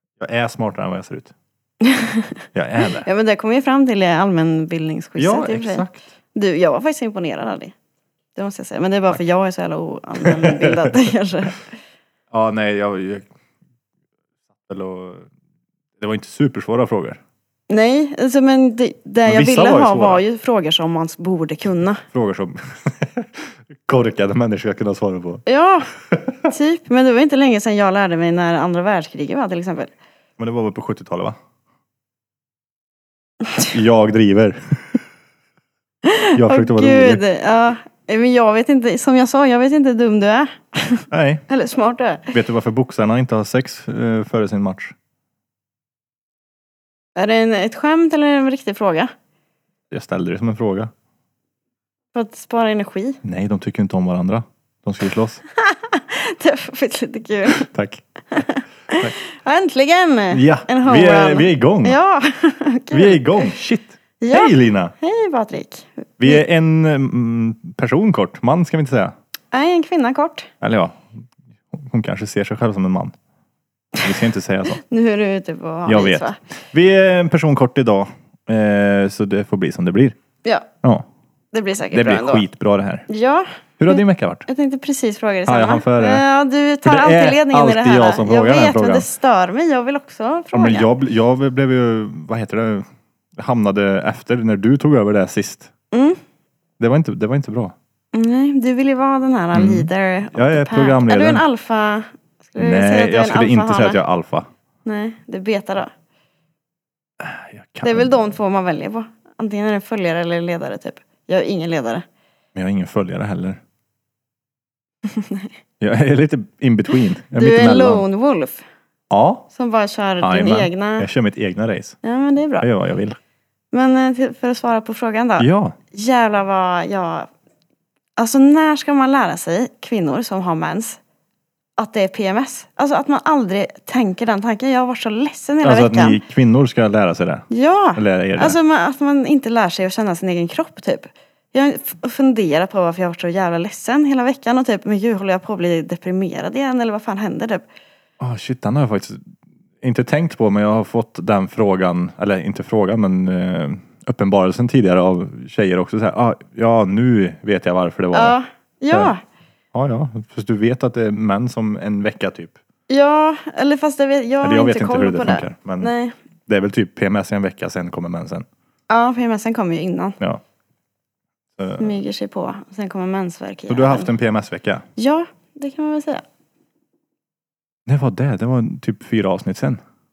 jag är smartare än vad jag ser ut. jag är det. Ja men det kommer ju fram till i allmänbildningsquizet Ja, i och för sig. exakt. Du, jag var faktiskt imponerad av dig. Det måste jag säga. Men det är bara för jag är så jävla oanvändbildad kanske. Ja, nej, jag... jag satt väl och, det var inte supersvåra frågor. Nej, alltså, men det, det jag vissa ville var ju ha var svåra. ju frågor som man borde kunna. Frågor som korkade människor ska kunna svara på. Ja, typ. Men det var inte länge sedan jag lärde mig när andra världskriget var till exempel. Men det var väl på 70-talet, va? Jag driver. Jag försökte Åh vara rolig. gud, ja. Men jag vet inte, som jag sa, jag vet inte hur dum du är. Nej. Eller smart du är. Vet du varför boxarna inte har sex eh, före sin match? Är det en, ett skämt eller en riktig fråga? Jag ställde det som en fråga. För att spara energi. Nej, de tycker inte om varandra. De ska ju slåss. Det var faktiskt lite kul. Tack. Äntligen! Ja, En home vi är, run. vi är igång. Ja, kul. Mm. Vi är igång. Shit. Ja. Hej Lina! Hej Patrik. Vi är en mm, person kort. Man ska vi inte säga. Nej, en kvinna kort. Eller ja, hon kanske ser sig själv som en man. Vi ska inte säga så. Nu är du ute på hal Jag is, vet. va? Vi är en person kort idag. Eh, så det får bli som det blir. Ja, Ja, det blir säkert det bra blir ändå. skitbra det här. Ja, Hur har din vecka varit? jag tänkte precis fråga dig Ja, jag hann före det. Ja, du tar För det är alltid ledningen i det alltid här. jag som frågar jag den här vet, men frågan. det stör mig. Jag vill också Ja, fråga. men jag, bl- jag blev ju, vad heter det, hamnade efter när du tog över det här sist. Mm. Det, var inte, det var inte bra. Nej, du vill ju vara den här Mm. leader of Jag the är pack. programledaren. Är du en alfa? Skulle du säga att Nej, du är jag en skulle inte säga alfahane? att jag är alfa. Nej, du är beta då. Jag kan, Det är väl de två man väljer på. Antingen är det en följare eller ledare typ. Jag är ingen ledare. Men jag har ingen följare heller. jag är lite in between. Jag Du är en mittemellan. lone wolf. Ja, Som bara kör din Jajamän. egna... jag kör mitt egna race. Ja men det är bra. Jag gör vad jag vill. Men eh, till- för att svara på frågan då. Ja, Jävlar vad jag... Alltså när ska man lära sig, kvinnor som har mens, att det är PMS? Alltså att man aldrig tänker den tanken. Jag har varit så ledsen hela alltså att veckan. ni kvinnor ska lära sig det. Ja! Lära er det. Alltså man, att man inte lär sig att känna sin egen kropp typ. Jag har f- funderat på varför jag har varit så jävla ledsen hela veckan och typ, men gud håller jag på att bli deprimerad igen eller vad fan händer typ? Ah, shit, den har jag faktiskt inte tänkt på, men jag har fått den frågan, eller inte frågan, men eh, uppenbarelsen tidigare av tjejer också. Så här, ah, ja, nu vet jag varför det var. Ja. Ja. Ja. Ja, ja, fast du vet att det är män som en vecka typ. Ja, eller fast jag vet, jag Eller har jag inte vet inte koll hur det på funkar, det. men- Nej. Det är väl typ PMS i en vecka, sen kommer mensen. Ja, PMSen kommer ju innan. Ja. Eh, Smyger sig på. Sen kommer mensvärk Så igen. du har haft en PMS-vecka? Ja, det kan man väl säga. Det var det, det var typ fyra avsnitt sen.